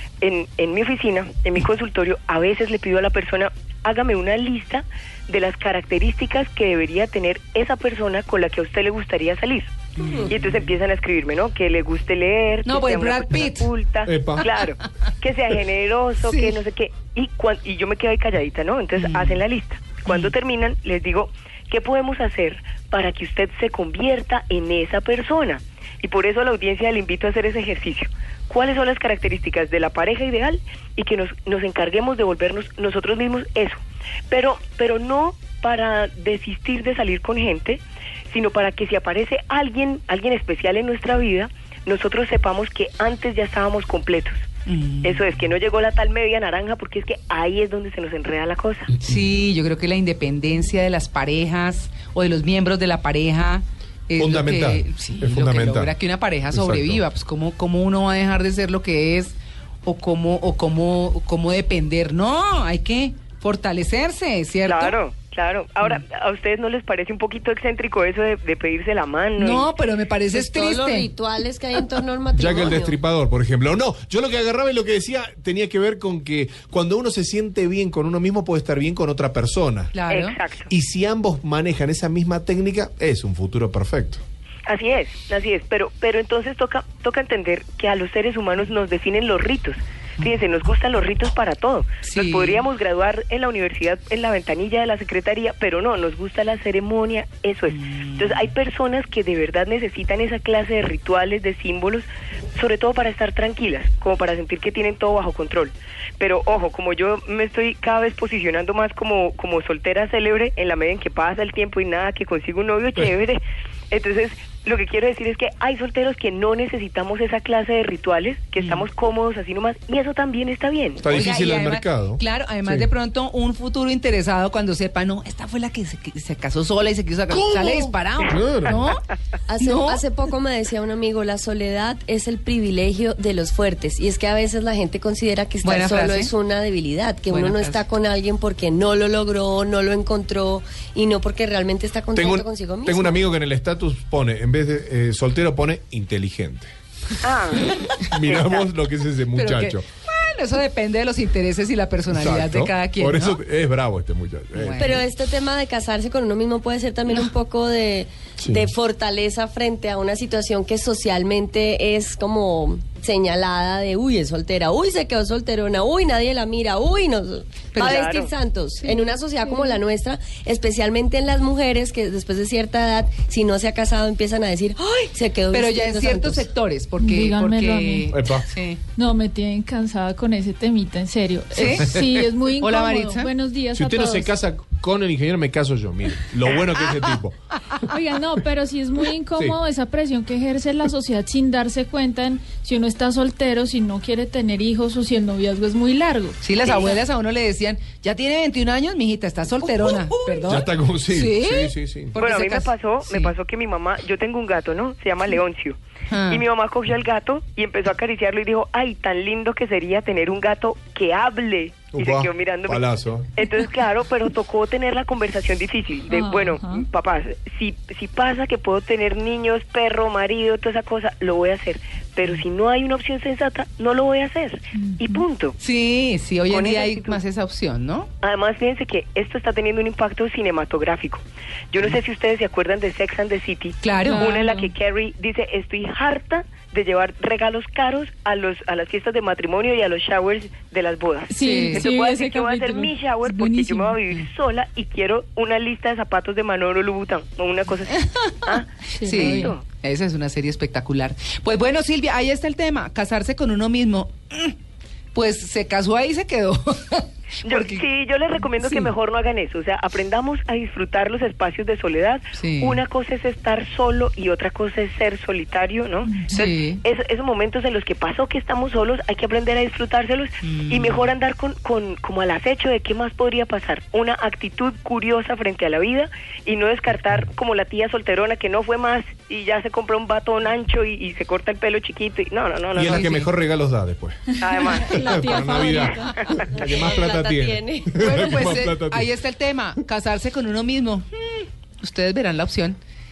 en, en mi oficina, en mi consultorio, a veces le pido a la persona, hágame una lista de las características que debería tener esa persona con la que a usted le gustaría salir. Y entonces empiezan a escribirme, ¿no? Que le guste leer, Mm. No, que pues, sea una Brad persona Pitt. culta, Epa. claro, que sea generoso, Sí. que no sé qué. Y, cuan- y yo me quedo ahí calladita, ¿no? Entonces Mm. hacen la lista. Cuando terminan, les digo, ¿qué podemos hacer para que usted se convierta en esa persona? Y por eso a la audiencia le invito a hacer ese ejercicio. ¿Cuáles son las características de la pareja ideal? Y que nos, nos encarguemos de volvernos nosotros mismos eso. Pero, pero no para desistir de salir con gente, sino para que si aparece alguien, alguien especial en nuestra vida, nosotros sepamos que antes ya estábamos completos. Mm. Eso es, que no llegó la tal media naranja, porque es que ahí es donde se nos enreda la cosa. Sí, yo creo que la independencia de las parejas o de los miembros de la pareja es Fundamental, lo que, sí, es lo que fundamental. logra que una pareja Exacto. sobreviva. Pues cómo, cómo uno va a dejar de ser lo que es o cómo o cómo o cómo depender. No, hay que fortalecerse, ¿cierto? Claro, claro. Ahora, ¿a ustedes no les parece un poquito excéntrico eso de, de pedirse la mano? No, pero me parece Pues es Pues Todos los triste. rituales que hay en torno al matrimonio. Ya que el destripador, por ejemplo. No, yo lo que agarraba y lo que decía tenía que ver con que cuando uno se siente bien con uno mismo, puede estar bien con otra persona. Claro. Exacto. Y si ambos manejan esa misma técnica, es un futuro perfecto. Así es, así es. Pero, pero entonces toca, toca entender que a los seres humanos nos definen los ritos. Fíjense, nos gustan los ritos para todo. Sí. Nos podríamos graduar en la universidad en la ventanilla de la secretaría, pero no, nos gusta la ceremonia, eso es. Entonces hay personas que de verdad necesitan esa clase de rituales, de símbolos, sobre todo para estar tranquilas, como para sentir que tienen todo bajo control. Pero ojo, como yo me estoy cada vez posicionando más como, como soltera célebre, en la medida en que pasa el tiempo y nada, que consigo un novio chévere, entonces, lo que quiero decir es que hay solteros que no necesitamos esa clase de rituales, que estamos cómodos así nomás, y eso también está bien. Está Oiga, difícil y el además- mercado. Claro, además Sí. de pronto un futuro interesado cuando sepa, no, esta fue la que se, que se casó sola y se quiso sacar. ¿Cómo? Sale disparado. Claro. ¿No? Hace, No. hace poco me decía un amigo, la soledad es el privilegio de los fuertes. Y es que a veces la gente considera que estar Buena solo frase. es una debilidad, que Buena uno no frase. está con alguien porque no lo logró, no lo encontró y no porque realmente está contento Tengo un, consigo mismo. tengo un amigo que en el estatus pone, en vez de eh, soltero, pone inteligente. Ah, Miramos lo que es ese Pero que- muchacho. bueno, eso depende de los intereses y la personalidad Exacto. de cada quien. Por ¿no? eso es bravo este muchacho. Eh, Bueno. Pero este tema de casarse con uno mismo puede ser también un poco de, Sí. de fortaleza frente a una situación que socialmente es como señalada de, uy, es soltera, uy, se quedó solterona, uy, nadie la mira, uy, no. Pero va a claro. vestir santos. En una sociedad como la nuestra, especialmente en las mujeres que después de cierta edad, si no se ha casado, empiezan a decir, ay, se quedó Pero ya vistiendo en ciertos santos". sectores, porque... Díganmelo a mí. porque Epa. Sí. No, me tienen cansada con ese temita, en serio. ¿Sí? Eh, sí, es muy incómodo. Hola, Maritza. Buenos días Si a usted no todos. se casa con el ingeniero, me caso yo. Mire, lo bueno que es ese tipo. Ah, Oiga, no, pero sí es muy incómodo esa presión que ejerce la sociedad sin darse cuenta en si uno está soltero, si no quiere tener hijos o si el noviazgo es muy largo. Sí, las abuelas a uno le decían, ya tiene 21 años, mijita, está solterona. Perdón. Ya está como sí. ¿Sí? Sí, sí, sí. Porque Bueno, a se mí me cas- pasó, me sí. pasó que mi mamá, yo tengo un gato, ¿no? Se llama Leoncio. Ah. Y mi mamá cogió al gato y empezó a acariciarlo y dijo, ay, tan lindo que sería tener un gato que hable. Y Upa, se quedó mirándome. palazo. Entonces, claro, pero tocó tener la conversación difícil. De, Ah, Ajá. bueno, papás, si, si pasa que puedo tener niños, perro, marido, toda esa cosa, lo voy a hacer. Pero si no hay una opción sensata, no lo voy a hacer. Y punto. Sí, sí, hoy en Con día esa hay actitud. más esa opción, ¿no? Además, fíjense que esto está teniendo un impacto cinematográfico. Yo no sé si ustedes se acuerdan de Sex and the City. Claro. Una en la que Claro. Carrie dice, estoy harta de llevar regalos caros a los a las fiestas de matrimonio y a los showers de las bodas. Sí, Sí. sí, Entonces voy a ese decir que voy a hacer capítulo mi es shower porque yo me buenísimo. voy a vivir sola y quiero una lista de zapatos de Manolo Louboutin o una cosa así. Ah, Sí, Sí, obvio. esa es una serie espectacular. Pues bueno, Silvia, ahí está el tema, casarse con uno mismo. Mm, Pues se casó ahí y se quedó. Yo- Porque- sí, yo les recomiendo Sí. que mejor no hagan eso. O sea, aprendamos a disfrutar los espacios de soledad. Sí. Una cosa es estar solo y otra cosa es ser solitario, ¿no? Mm. Sí. es- esos momentos en los que pasó que estamos solos, hay que aprender a disfrutárselos Mm. y mejor andar con, con como al acecho de qué más podría pasar. Una actitud curiosa frente a la vida y no descartar como la tía solterona que no fue más y ya se compró un batón ancho y, y se corta el pelo chiquito. Y, no, no, no, no. Y es no. la sí, que sí. mejor regalos da después. Además. La tía Para Navidad. favorita. La que más plata, Plata tiene. tiene. Bueno, La que pues más eh, plata ahí tiene. está el tema, casarse con uno mismo. Hmm, Mm, Ustedes verán la opción.